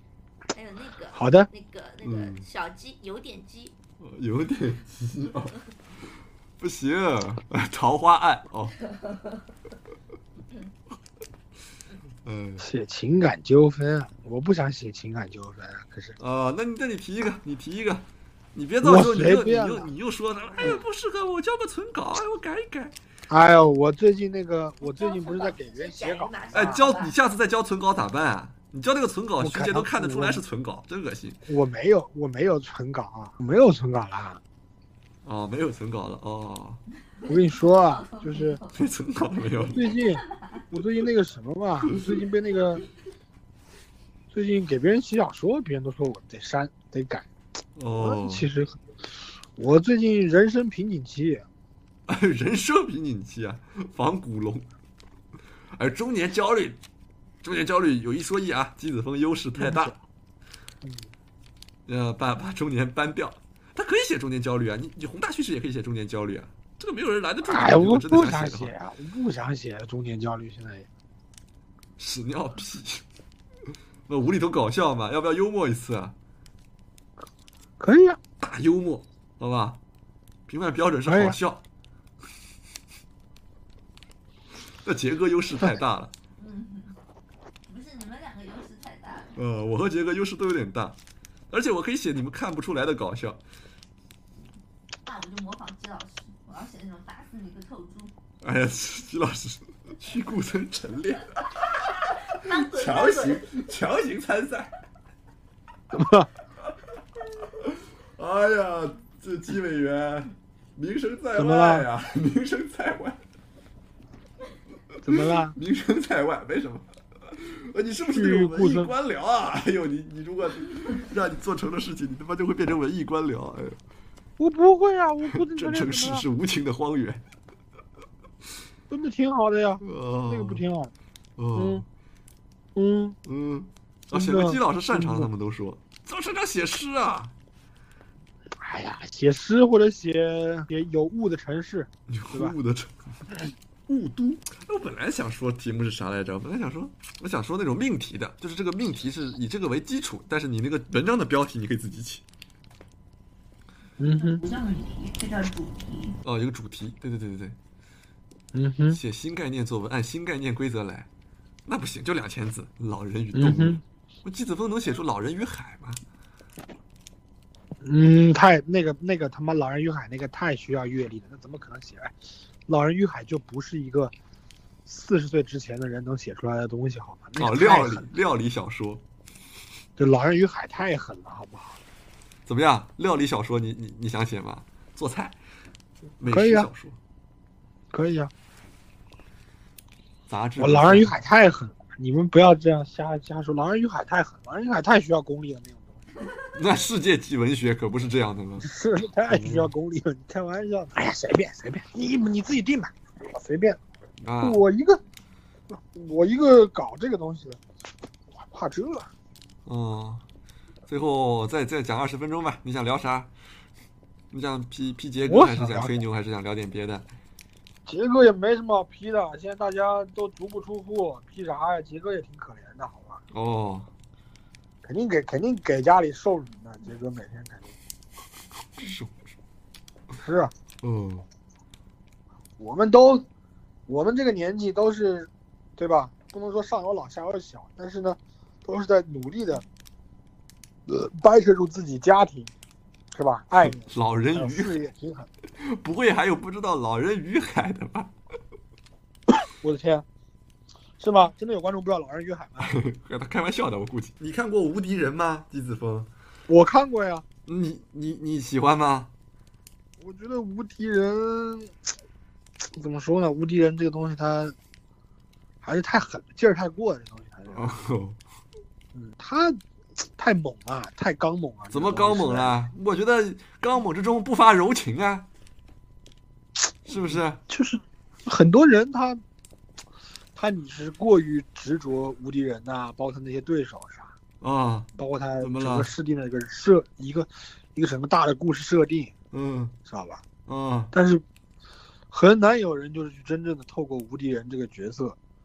还有那个好的，那个那个嗯小鸡有点鸡，呃有点急啊， 不行，哎桃花暗哦。嗯写情感纠纷啊，我不想写情感纠纷啊，可是啊，那你那你提一个，你提一个，你别到时候我你随又你便又了你又说他，哎呀不适合我，交个存稿，哎我改一改。哎呦，我最近那个，我最近不是在给人写稿吗，哎，交你下次再交存稿咋办啊？你交那个存稿，我学看姐到都看得我出来是存稿，真恶心。我没有，我没有存稿啊，我没有存稿啦。哦，没有存稿了，哦，我跟你说啊，就是没存稿没有了。最近，我最近那个什么嘛，最近被那个，最近给别人写小说，别人都说我得删得改。哦，啊其实我最近人生瓶颈期，哎，人生瓶颈期啊，仿古龙。哎，中年焦虑，中年焦虑有一说一啊，季子峰优势太大，嗯呃，把把中年搬掉，他可以写中年焦虑啊，你你宏大叙事也可以写中年焦虑啊，这个没有人拦得住你。哎，如果我真的不想想写写的话，啊，我不想写中年焦虑，现在也屎尿屁， 那无厘头搞笑嘛，要不要幽默一次啊？可以啊，大幽默，好吧？评判标准是可以好啊笑。那杰哥优势太大了，嗯，不是你们两个优势太大了。呃，我和杰哥优势都有点大，而且我可以写你们看不出来的搞笑。那我就模仿季老师，我要写那种打死你个臭猪，哎呀，徐老师，去故村晨练，翻滚翻强滚行强行参赛。哎呀，这纪委员名声在怎么外了呀，名声在外，怎 么了？名声在外，没什么。呃，你是不是去那种顾文艺村官僚啊？ 哎呦，你你如果让你做成的事情，你他妈就会变成文艺官僚。哎呦，我不会啊，我不能这教练城怎市么了？是无情的荒原。真的挺好的呀，哦那个不挺好？哦，嗯，嗯，啊，真写的个基老师擅长，真的他们都说，怎么擅长写诗啊？哎呀，写诗或者写写有雾的城市，有吧雾的城，雾都。那我本来想说题目是啥来着？我本来想说，我想说那种命题的，就是这个命题是以这个为基础，但是你那个文章的标题你可以自己起。嗯这哼，不叫命题，这叫主题。哦，有个主题，对对对对嗯对，哼，写新概念作文，按新概念规则来，那不行，就两千字，《老人与动物嗯》哼，我季子峰能写出《老人与海》吗？嗯，太那个那个他妈《老人与海》那个太需要阅历了，那怎么可能写？哎，《老人与海》就不是一个四十岁之前的人能写出来的东西，好吗？那哦，个料太理狠，料理小说这《老人与海》太狠了，好不好？怎么样？料理小说你你你想写吗？做菜，美可以食啊小说，可以啊，杂志。我《狼人与海》太狠了，你们不要这样瞎瞎说，《狼人与海》太狠，《狼人与海》太需要功力了那种东西，那世界级文学可不是这样的吗？是太需要功力了，你开玩笑呢？哎呀，随便随便，你你自己定吧，我随便，啊，我一个我一个搞这个东西的，我还怕这？嗯，最后再再讲二十分钟吧。你想聊啥？你想批批杰哥，我还是想想聊吹牛，还是想聊点别的？杰哥也没什么好批的，现在大家都足不出户，批啥呀？杰哥也挺可怜的，好吧？哦，肯定给肯定给家里受辱呢，杰哥每天肯定是，是啊。哦，我们都，我们这个年纪都是，对吧？不能说上有老下有小，但是呢，都是在努力的，呃，掰扯住自己家庭，是吧？爱 人、老还有人与事业平衡。不会还有不知道老人与海的吧？ 我的天，是吗？真的有观众不知道《老人与海》吗？和他开玩笑的，我估计。你看过《无敌人》吗？季子峰，我看过呀，你你你喜欢吗？我觉得无敌人，怎么说呢？无敌人这个东西，它还是太狠了，劲儿太过了，这东西还是，哦，嗯，他太猛了，太刚猛了。怎么这个刚东西猛啊了？我觉得刚猛之中不乏柔情啊，是不是？就是很多人他他你是过于执着无敌人呐、包括他那些对手啥，啊，包括他怎么整了个设定的一个设一个一个整个大的故事设定，嗯知道吧？嗯但是很难有人就是去真正的透过无敌人这个角色，